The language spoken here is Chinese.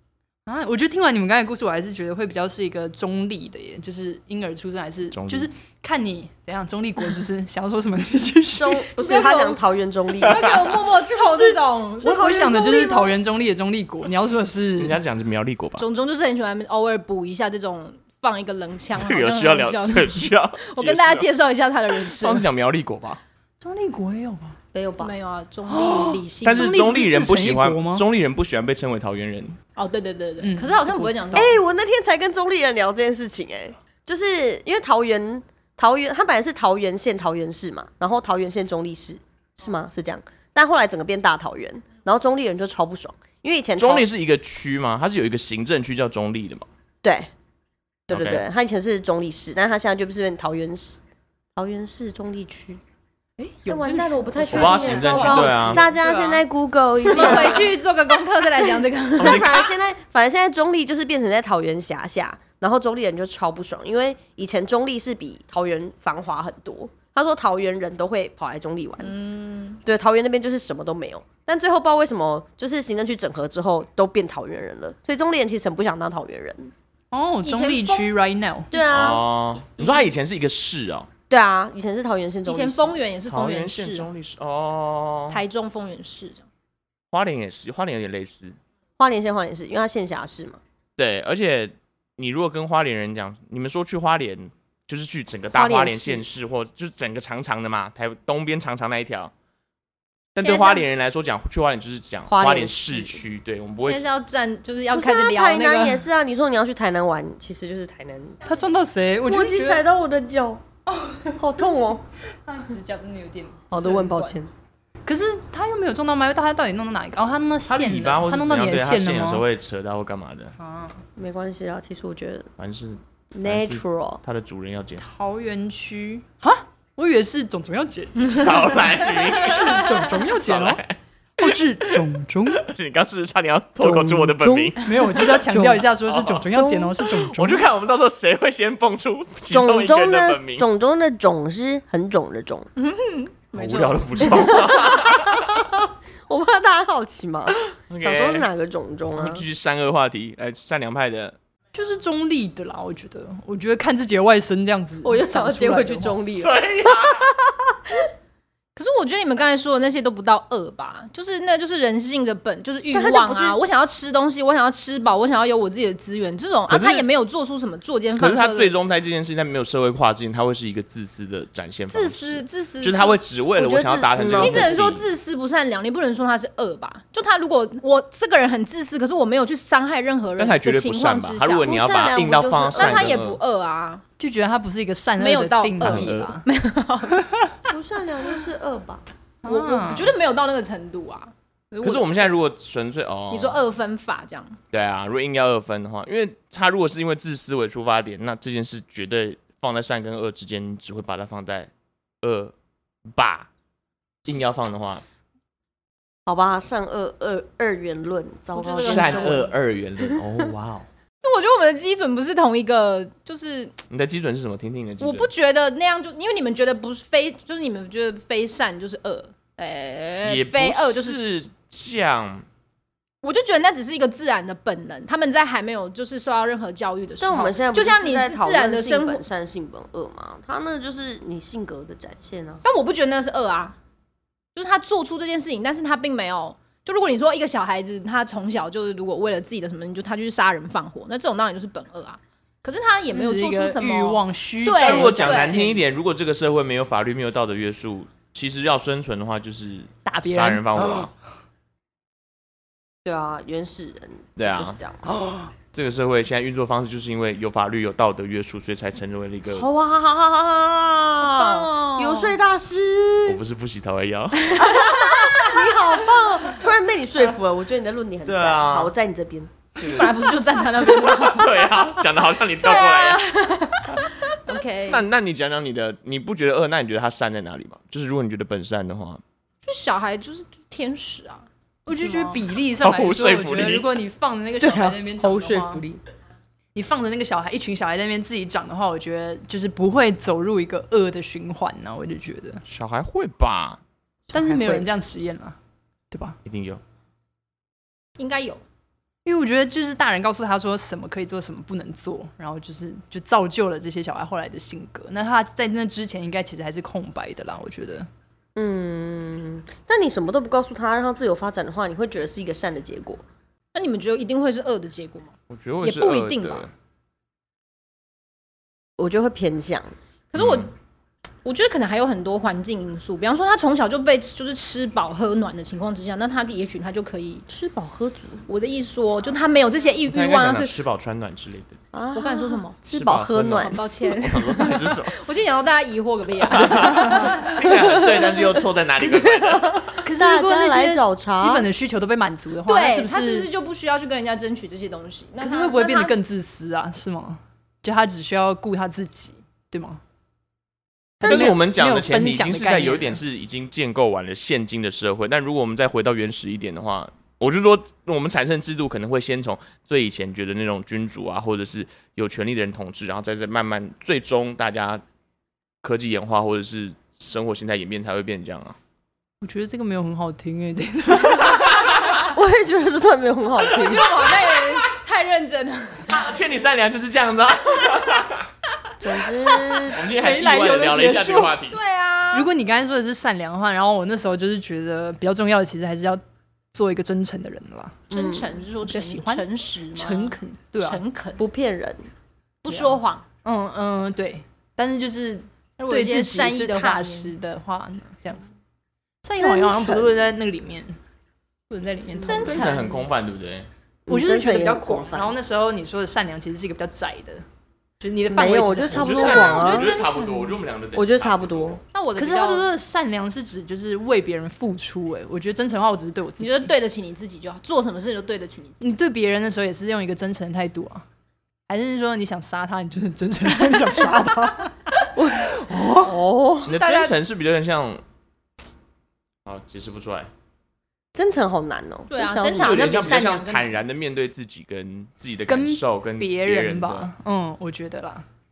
啊，我觉得听完你们刚才的故事，我还是觉得会比较是一个中立的耶，就是婴儿出生还是中立就是看你怎样中立国是不是想要说什么你继续。中不是他讲桃园中立，不要给我默默吃透这 种。我好想的就是桃园中立的中立国，你要说的是人家讲是苗栗国吧？种种就是很喜欢偶尔补一下这种放一个冷枪，这个有好像需要很聊，好笑这个有需要 我跟大家解释介绍一下他的人啊。上次生。讲苗栗国吧，中立国也有吧？没有吧？没有啊，中立理性，但是中中立立是人不喜欢自成一国吗，中立人不喜欢被称为桃园人。哦，对对对对，嗯可是好像不会讲到哎、我那天才跟中立人聊这件事情、哎，就是因为桃园，桃园，它本来是桃园县桃园市嘛，然后桃园县中立市是吗？是这样，但后来整个变大桃园，然后中立人就超不爽，因为以前哦桃中立是一个区嘛，它是有一个行政区叫中立的嘛。对，对对 OK 对，他以前是中立市，但他现在就不是变桃园市，桃园市中立区。哎，那有完蛋了，我不太确我不定知道行哦政区糟糕对啊大家现在 Google 一我们 下。回去做个功课再来讲 这个。但反而现在，反而现在中立就是变成在桃园辖下，然后中立人就超不爽，因为以前中立是比桃园繁华很多。他说桃园人都会跑来中立玩，嗯，对，桃园那边就是什么都没有。但最后不知道为什么，就是行政区整合之后都变桃园人了，所以中立人其实很不想当桃园人。哦，以前中立区 right now。对啊，哦，你说它以前是一个市哦，对啊，以前是桃园县中以立市，前丰原也是丰桃原园县市，中立市哦，台中丰原市这样。花莲也是，花莲有点类似。花莲县花莲市，因为它县辖市嘛，对，而且你如果跟花莲人讲，你们说去花莲，就是去整个大花莲花莲市县市，或就是整个长长的嘛，台东边长长那一条。但现在对像花莲人来说讲，去花莲就是讲花莲花莲市市区，对我们不现会在是要站，就是要不是开始啊，聊台那南也个。是啊。你说你要去台南玩，其实就是台南。他撞到谁？我就莫觉基得踩到我的脚，好痛哦！他的指甲真的有点。好的，问抱。歉。 可是他又没有撞到麦，他到底弄到哪一个？哦，他弄到他的线尾巴了，或他是弄怎到你的样，对他了线有时候吗？会扯到或干嘛的，啊，没关系啊，其实我觉得反正是 natural 它的主人要捡。桃园区哈，我以为是种种要剪，少 来，种种要剪少 哦，来！不是种种，哦你刚是不是差点要脱口出我的本名，没有，我就是要强调一下，说是种种要剪哦，是种种。我就看我们到时候谁会先蹦出其中种一个人中的的本名。种中的种是很种的种，好没无错聊的补充。啊我怕大家好奇嘛，想说是 OK 哪个种中我啊们继？续善恶话题，来善良派的就是中立的啦，我觉得，我觉得看自己的外甥这样子，我又想要接回去长出来的话。中 立了，可是我觉得你们刚才说的那些都不到饿吧，就是那就是人性的本，就是欲但它望就不是啊。我想要吃东西，我想要吃饱，我想要有我自己的资源，这种啊，可是他也没有做出什么作奸可犯是科他的最终在这件事情，他没有社会化之前，他会是一个自私的展现方自式。私，自私就是他会只为了我觉得我嗯想要达成这个目嗯的。你只能说自私不善良，你不能说他是恶吧？就他如果我这个人很自私，可是我没有去伤害任何人但他也绝的对不情况善吧之？他下啊如，果你要把硬到放到那善嗯他良也不恶啊。就觉得他不是一个善恶没有的到定恶义吧？啊不善良就是恶吧？我啊我觉得没有到那个程度啊。如果可是我们现在如果纯粹哦，你说二分法这样，对啊，如果硬要二分的话，因为他如果是因为自私为出发点，那这件事绝对放在善跟恶之间，你只会把它放在恶吧。硬要放的话，好吧，善恶二二元论，糟糕我，觉得这个很善重要恶二元论。哦，哇哦！那我觉得我们的基准不是同一个，就是 你的基准是什么？听听你的基准。我不觉得那样就，因为你们觉得不是非，就是你们觉得非善就是恶，哎、也不非恶就是这样。我就觉得那只是一个自然的本能，他们在还没有就是受到任何教育的时候，但我们现在不就是像你在是讨自然论的性生活本，善、性本恶嘛，他那就是你性格的展现啊。但我不觉得那是恶啊，就是他做出这件事情，但是他并没有。就如果你说一个小孩子，他从小就是如果为了自己的什么，你就他就去杀人放火，那这种当然就是本恶啊。可是他也没有这是做一出个什欲么，望虚对但假如果讲难听一点，点，如果这个社会没有法律、没有道德约束，其实要生存的话，就是打别杀人人，放火啊。对啊，原始人对啊就是这样。这个社会现在运作方式，就是因为有法律、有道德约束，所以才成为了一个。好哇，哦游说大师我，不是不洗头而已哦。你好棒！突然被你说服了，我觉得你的论点很对赞。啊好，我在你这边。本来不是就站他那边吗 对啊，讲的好像你跳过来一样。 ？OK，那那你讲讲你的，你不觉得恶？那你觉得它善在哪里吗？就是如果你觉得本善的话，就小孩就是天使啊，我就觉得比例上来毫无说，说我服觉力得如果你放着那个小孩在那边长的话，力。你放着那个小孩一群小孩在那边自己长的话，我觉得就是不会走入一个恶的循环呢、我就觉得，小孩会啊吧，但是没有人这样实验了，对吧？一定有。应该有。因为我觉得就是大人告诉他说什么可以做，什么不能做，然后就是就造就了这些小孩后来的性格。那他在那之前应该其实还是空白的啦，我觉得。嗯，但你什么都不告诉他，让他自由发展的话，你会觉得是一个善的结果。那你们觉得一定会是恶的结果吗？我觉得我也是不一恶定的吧。我就会偏向，可是我，嗯我觉得可能还有很多环境因素，比方说他从小就被就是吃饱喝暖的情况之下，那他也许他就可以吃饱喝足。我的意思说，就他没有这些欲他欲应该望，讲他讲是吃饱穿暖之类的。 我刚才说什么？啊吃吃饱饱喝喝暖暖很，抱歉， 我说到底是什么？我先讲到大家疑惑个屁啊！听起来很对，但是又错在哪里？怪怪的可是大如果家那来些找茬基本的需求都被满足的话，那对不他是不是是？就不需要去跟人家争取这些东西？那可是他会不会变得？那他更自私啊？是吗？就他只需要顾他自己，对吗？但是我们讲没的有前提分已享经的是概在念有一点是已经建构完了现今的社会，但如果我们再回到原始一点的话，我就说我们产生制度可能会先从最以前觉得那种君主啊，或者是有权力的人统治，然后再再慢慢最终大家科技演化或者是生活形态演变才会变这样啊。我觉得这个没有很好听哎、这个 我也觉得这特别很好听。哇，那也太认真了。欠你善良就是这样子啊。总之，我们今天还意外的聊了一下这个话题。 对啊，如果你刚才说的是善良的话，然后我那时候就是觉得比较重要的，其实还是要做一个真诚的人啦，真诚是说较诚喜欢诚实吗？诚恳，对啊，诚恳，不骗人，不说谎，嗯嗯，对。但是就是如果有对一自己些善意是的踏话，实的话，这样子。善真意好像不诚论在那个里面，不能在里面讨论。真真诚很空泛，对不对？我就是觉得比较真诚也很广广。泛然后那时候你说的善良其实是一个比较窄的，就是你的范没围有，其我实觉得很差不多广我觉得我啊觉，得差不多，我觉得我们两个的我觉得差不多。。那我的可比是较他就是善良是指就是为别人付出、哎，我觉得真诚的话，我只是对我自己。你觉得对得起你自己就好，做什么事就对得起你自己。你对别人的时候也是用一个真诚的态度啊，还是说你想杀他，你就是真诚地想杀 他？哦，你的真诚是比较有点像，好解释不出来，真诚好难哦。对啊真真诚好有那比难点像比较善良像跟坦然的面对自己跟自己的跟感受跟别人人的，吧，嗯，我觉得啦，